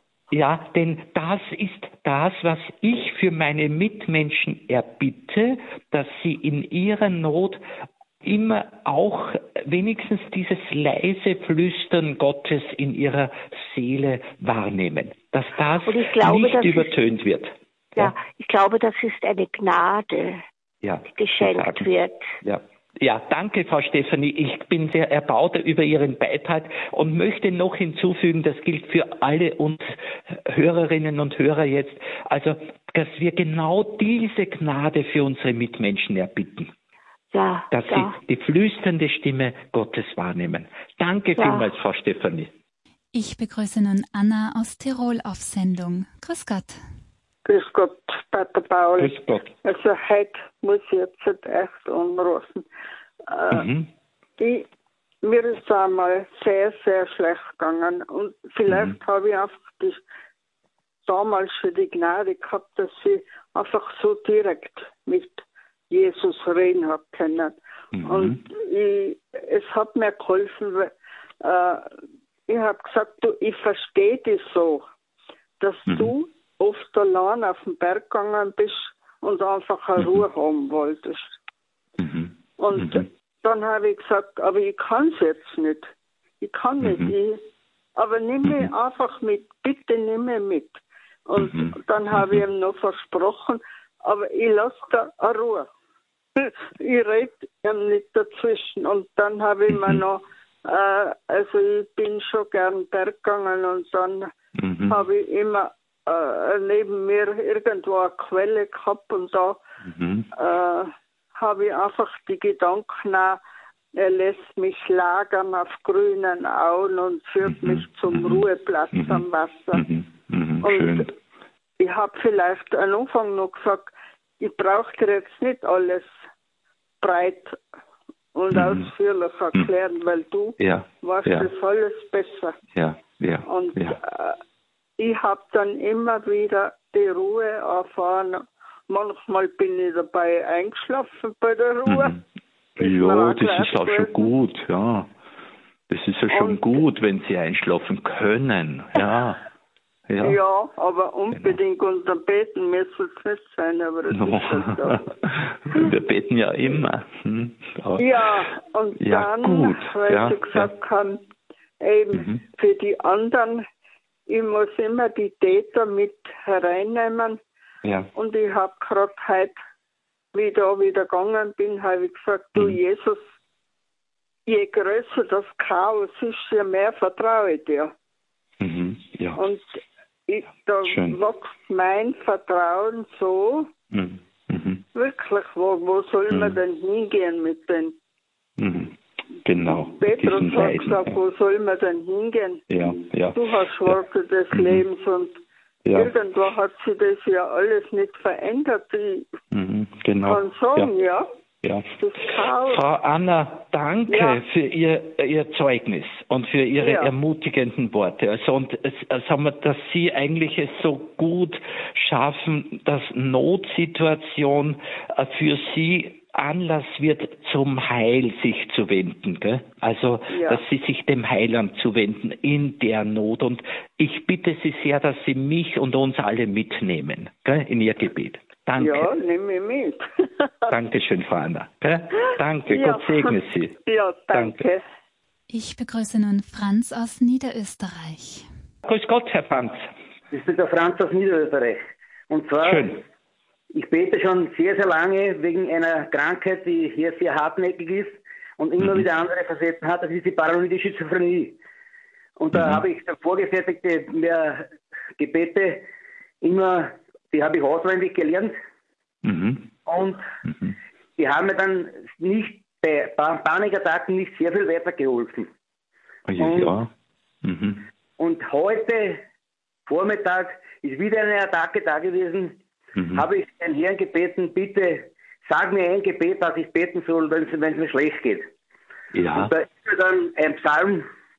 Ja, denn das ist das, was ich für meine Mitmenschen erbitte, dass sie in ihrer Not immer auch wenigstens dieses leise Flüstern Gottes in ihrer Seele wahrnehmen, dass das glaube, nicht das übertönt ist, wird. Ja, ja, ich glaube, das ist eine Gnade, ja, die geschenkt wird. Ja. Ja, danke, Frau Stefanie. Ich bin sehr erbaut über Ihren Beitrag und möchte noch hinzufügen, das gilt für alle uns Hörerinnen und Hörer jetzt, also, dass wir genau diese Gnade für unsere Mitmenschen erbitten. Ja, dass ja. sie die flüsternde Stimme Gottes wahrnehmen. Danke ja. vielmals, Frau Stefanie. Ich begrüße nun Anna aus Tirol auf Sendung. Grüß Gott. Grüß Gott, Pater Paul. Grüß Gott. Also heute muss ich jetzt erst anrufen. Äh, mhm. ich, mir ist einmal sehr, sehr schlecht gegangen und vielleicht mhm. habe ich einfach die, damals schon die Gnade gehabt, dass ich einfach so direkt mit Jesus reden habe können. Mhm. Und ich, es hat mir geholfen, weil äh, ich habe gesagt, du, ich verstehe dich so, dass mhm. du oft allein auf den Berg gegangen bist und einfach eine mhm. Ruhe haben wolltest. Mhm. Und mhm. dann habe ich gesagt, aber ich kann es jetzt nicht. Ich kann nicht. Mhm. Ich, aber nimm mich einfach mit, bitte nimm mich mit. Und dann habe ich ihm noch versprochen, aber ich lasse da eine Ruhe ich rede ihm nicht dazwischen. Und dann habe ich mir mhm. noch, äh, also ich bin schon gern Berg gegangen und dann mhm. habe ich immer äh, neben mir irgendwo eine Quelle gehabt und da mhm. äh, habe ich einfach die Gedanken auch, er lässt mich lagern auf grünen Auen und führt mhm. mich zum mhm. Ruheplatz mhm. am Wasser. Und ich habe vielleicht am Anfang noch gesagt, ich brauche dir jetzt nicht alles breit und mhm. ausführlich mhm. erklären, weil du ja. weißt ja. das alles besser. Ja, ja. Und ja. Äh, ich habe dann immer wieder die Ruhe erfahren. Manchmal bin ich dabei eingeschlafen bei der Ruhe. Mhm. Ja, das ist auch schon gut, ja. Das ist ja schon und gut, wenn Sie einschlafen können, ja. Ja, ja aber unbedingt genau. unter Beten müsste es nicht sein, aber das no. ist halt so. Wir beten ja immer. Hm? Ja, und ja, dann, gut. weil ja, Sie gesagt ja. haben, eben mhm. für die anderen, ich muss immer die Täter mit hereinnehmen. Ja. Und ich habe gerade heute, wie ich da wieder gegangen bin, habe ich gesagt, du mhm. Jesus, je größer das Chaos ist, je mehr vertraue ich dir. Mhm, ja. Und ich, da Schön. wächst mein Vertrauen so. Mhm. Mhm. Wirklich, wo, wo soll mhm. man denn hingehen mit den? Mhm. Genau. Petrus hat gesagt, wo soll man denn hingehen? Ja, ja. Du hast Worte ja. des mhm. Lebens und ja. irgendwo hat sich das ja alles nicht verändert. Ich mhm, genau. kann sagen, ja. Ja. Frau Anna, danke ja. für Ihr, Ihr Zeugnis und für Ihre ja. ermutigenden Worte. Also und sagen wir, dass Sie eigentlich es so gut schaffen, dass Notsituation äh, für Sie Anlass wird, zum Heil sich zu wenden. Gell? Also, ja. dass Sie sich dem Heiland zuwenden in der Not. Und ich bitte Sie sehr, dass Sie mich und uns alle mitnehmen gell? in Ihr Gebet. Danke. Ja, nehme ich mit. Dankeschön, Frau Anna. Danke, ja. Gott segne Sie. Ja, danke. danke. Ich begrüße nun Franz aus Niederösterreich. Grüß Gott, Herr Franz. Ich bin der Franz aus Niederösterreich. Und zwar Schön. Ich bete schon sehr, sehr lange wegen einer Krankheit, die hier sehr hartnäckig ist und immer mhm. wieder andere Facetten hat. Das ist die paranoide Schizophrenie. Und da mhm. habe ich vorgefertigte mehr Gebete immer, die habe ich auswendig gelernt. Mhm. Und mhm. die haben mir dann nicht bei Panikattacken nicht sehr viel weitergeholfen. Ja. Und. Mhm. und heute Vormittag ist wieder eine Attacke da gewesen mhm. habe ich den Herrn gebeten, bitte sag mir ein Gebet, was ich beten soll, wenn es mir schlecht geht. Ja. Und da ist mir dann ein Psalm